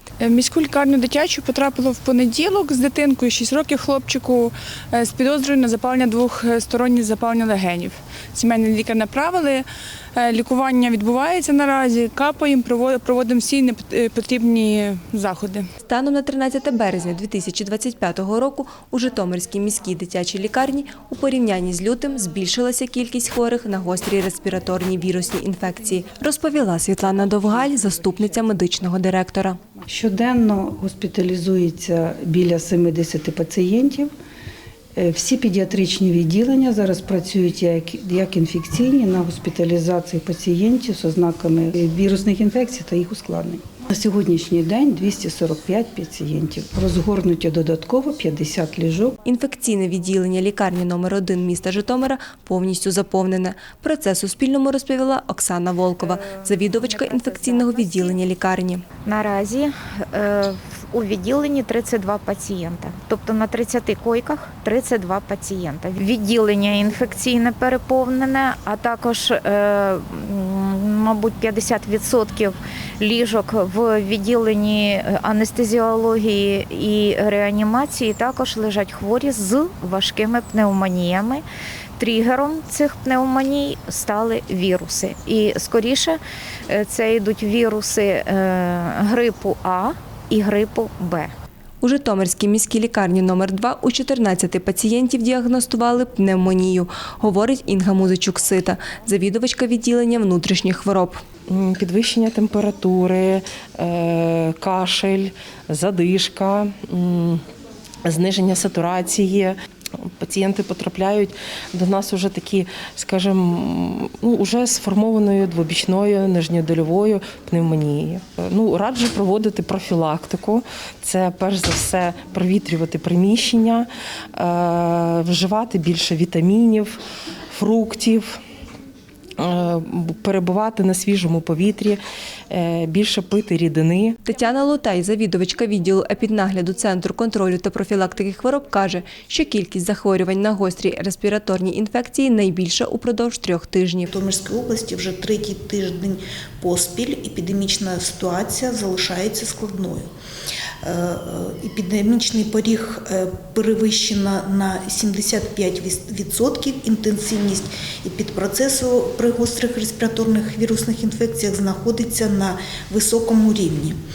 Е, міську лікарню дитячу потрапило в понеділок з дитинкою 6 років хлопчику е, з підозрою на запалення двохстороннє запалення легенів. Сімейний лікар направили. е, Лікування відбувається наразі. Капаємо, прово- проводимо всі е, потрібні заходи. Станом на 13 березня 2025 року у Житомирській міській дитячій лікарні у порівнянні з лютим збільшилася кількість хворих на гострі респіраторні вірусні інфекції, розповіла Світлана Довгаль, заступниця медичного директора. Щоденно госпіталізується біля 70 пацієнтів. Е, Всі педіатричні відділення зараз працюють як, як інфекційні на госпіталізації пацієнтів з ознаками вірусних інфекцій та їх ускладнень. На сьогоднішній день 245 пацієнтів. Розгорнуті додатково 50 ліжок. Інфекційне відділення лікарні номер 1 міста Житомира повністю заповнене. Про це Суспільному розповіла Оксана Волкова, завідувачка інфекційного відділення лікарні. Наразі е, в- у відділенні 32 пацієнта, тобто на 30 койках 32 пацієнта. Відділення інфекційне переповнене, а також, е, мабуть, 50% ліжок в відділенні анестезіології і реанімації також лежать хворі з важкими пневмоніями. Тригером цих пневмоній стали віруси. І скоріше е, це йдуть віруси е, грипу А і грипу Б. Житомирській міській лікарні номер 2 у 14 пацієнтів діагностували пневмонію, говорить Інга Музичук-Сита, завідувачка відділення внутрішніх хвороб. Підвищення температури, е, кашель, задишка, зниження сатурації. Пацієнти потрапляють до нас уже такі, скажімо, ну, уже сформованою двобічною нижньодольовою пневмонією. Ну, раджу проводити профілактику. Це перш за все провітрювати приміщення, е, вживати більше вітамінів, фруктів. Е, перебувати на свіжому повітрі, е, більше пити рідини. Тетяна Лутай, завідувачка відділу епіднагляду Центру контролю та профілактики хвороб, каже, що кількість захворювань на гострі респіраторні інфекції найбільша упродовж трьох тижнів. В Житомирській області вже третій тиждень поспіль епідемічна ситуація залишається складною. Е, е, Епідемічний поріг е, перевищена на 75% інтенсивність епідпроцесу при гострих респіраторних вірусних інфекціях знаходиться на високому рівні.